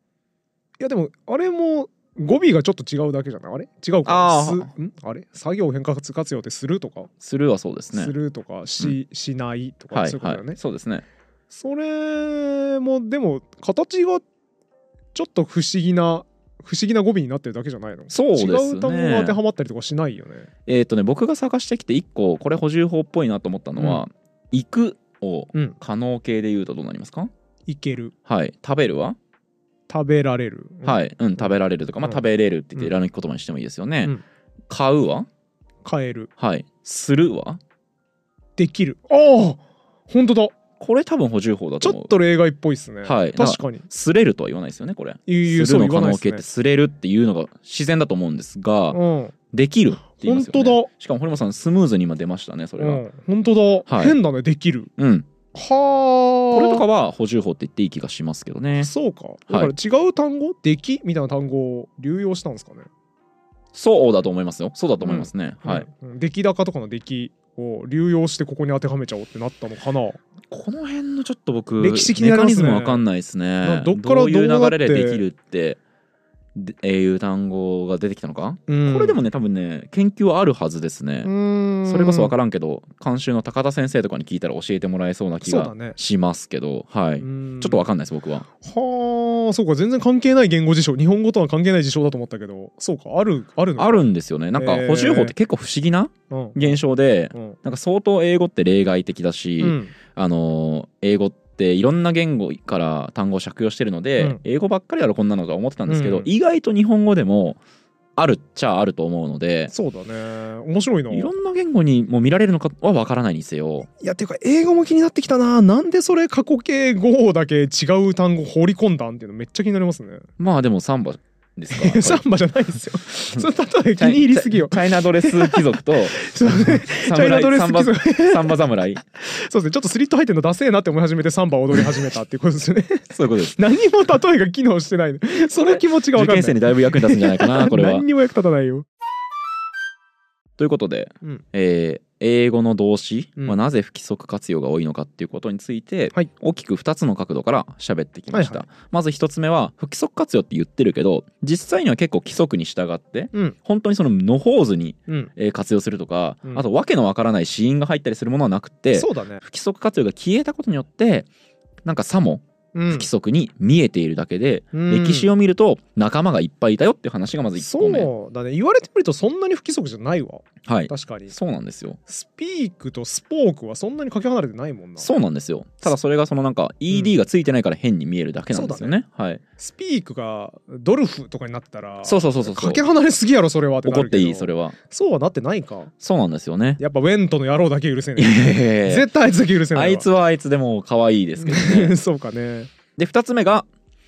やでもあれも語尾がちょっと違うだけじゃないあれ違うかあーすんあれ作業変革活用ってするとかするはそうですねするとかし,、しないとかはいそういうことだよね、はいそうですねそれもでも形がちょっと不思議な不思議な語尾になってるだけじゃないのそうですね違う単語が当てはまったりとかしないよねえっ、とね僕が探してきて一個これ補充法っぽいなと思ったのは「行く」をうん可能形で言うとどうなりますかいけるはい「食べるは」食べられる、はい、うん、食べられるとか、まあ、うん食べれるって言ってうんら抜き言葉にしてもいいですよね。うん買うは変えるはい。するはできるああ本当だこれ多分補充法だちとょ思っう。と例外っぽいですね、はい確かにすれるとは言わないですよね、これ。言う言うすそるのう言可わない能です形っねてすれるっていうのが自然だと思うんですが、うんできるって言いますよね。本当だしかも堀本さんスムーズに今出ましたね、それうが。ん本当だ、はい変だねできるうん。はあここれとかは補充法って言っていい気がしますけどね。そうかだから違う単語、できみたいな単語を流用したんですかねそうだと思いますよ。そうだと思いますね。はい。うんうん出来高とかの出来を流用してここに当てはめちゃおうってなったのかな、この辺のちょっと僕歴史気にメカなりまニすズねムわかんないですねなどっからういうどうなっ流てれでできるってでえーいう単語が出てきたのか、これでもね多分ね研究はあるはずですね、そそれこそわらからんけど監修の高田先生とかに聞いたら教えてもらえそうな気そがうだねしますけど、はい、ちょっょとわはかんないです僕はあそうか全然関係ない言語辞書日本語とは関係ない辞書だと思ったけどそうかあるあるのあるんですよねなんかへー補充法って結構不思議なうん現象でうんなんか相当英語って例外的だし、うんあのー英語っていろんな言語から単語を借用してるので、うん英語ばっかりだろこんなのとは思ってたんですけど、うん意外と日本語でもあるっちゃあると思うので、そうだね面白いないろんな言語にも見られるのかはわからないにせよいやっていうか英語も気になってきたななんでそれ過去形語だけ違う単語放り込んだんっていうのめっちゃ気になりま すねまあでもサンバですか サンバじゃないです よその例え気に入りすぎよチャイナドレス貴族とそうね チャイナドレスサン貴バ族サンバ侍そうですねちょっとスリット入ってんのダセえなって思い始めてサンバ踊り始めたっていうことですよね そういうことです何も例えが機能してないその気持ちが受分かんない験生にだいぶ役に立つんじゃないかなこれは何。にも役立たないよということで、うんえー英語の動詞うんはなぜ不規則活用が多いのかっていうことについて、はい大きく2つの角度から喋ってきました、はいまず1つ目は不規則活用って言ってるけど実際には結構規則に従ってうん本当にその野放図にうんえー活用するとか、うんあと訳のわからない子音が入ったりするものはなくてそうだね不規則活用が消えたことによってなんかさもうん不規則に見えているだけで、歴史をを見ると仲間がいっぱいいたよっていう話がまず1個目そうだね言われてみるとそんなに不規則じゃないわはい確かにそうなんですよスピークとスポークはそんなにかけ離れてないもんなそうなんですよただそれがそのなんか ED がついてないから変に見えるだけなんですよね、はいスピークがドルフとかになってたらそうそうそうそうそうかけ離れすぎやろそれはってな怒るってけどいいそれはそうはなってないかそうなんですよねやっぱウェントの野郎だけ許せいねやいやえいやいや絶対あいつだけ許せなあいいわつはあいつでもう可愛いですけど ねそうかねで2つ目が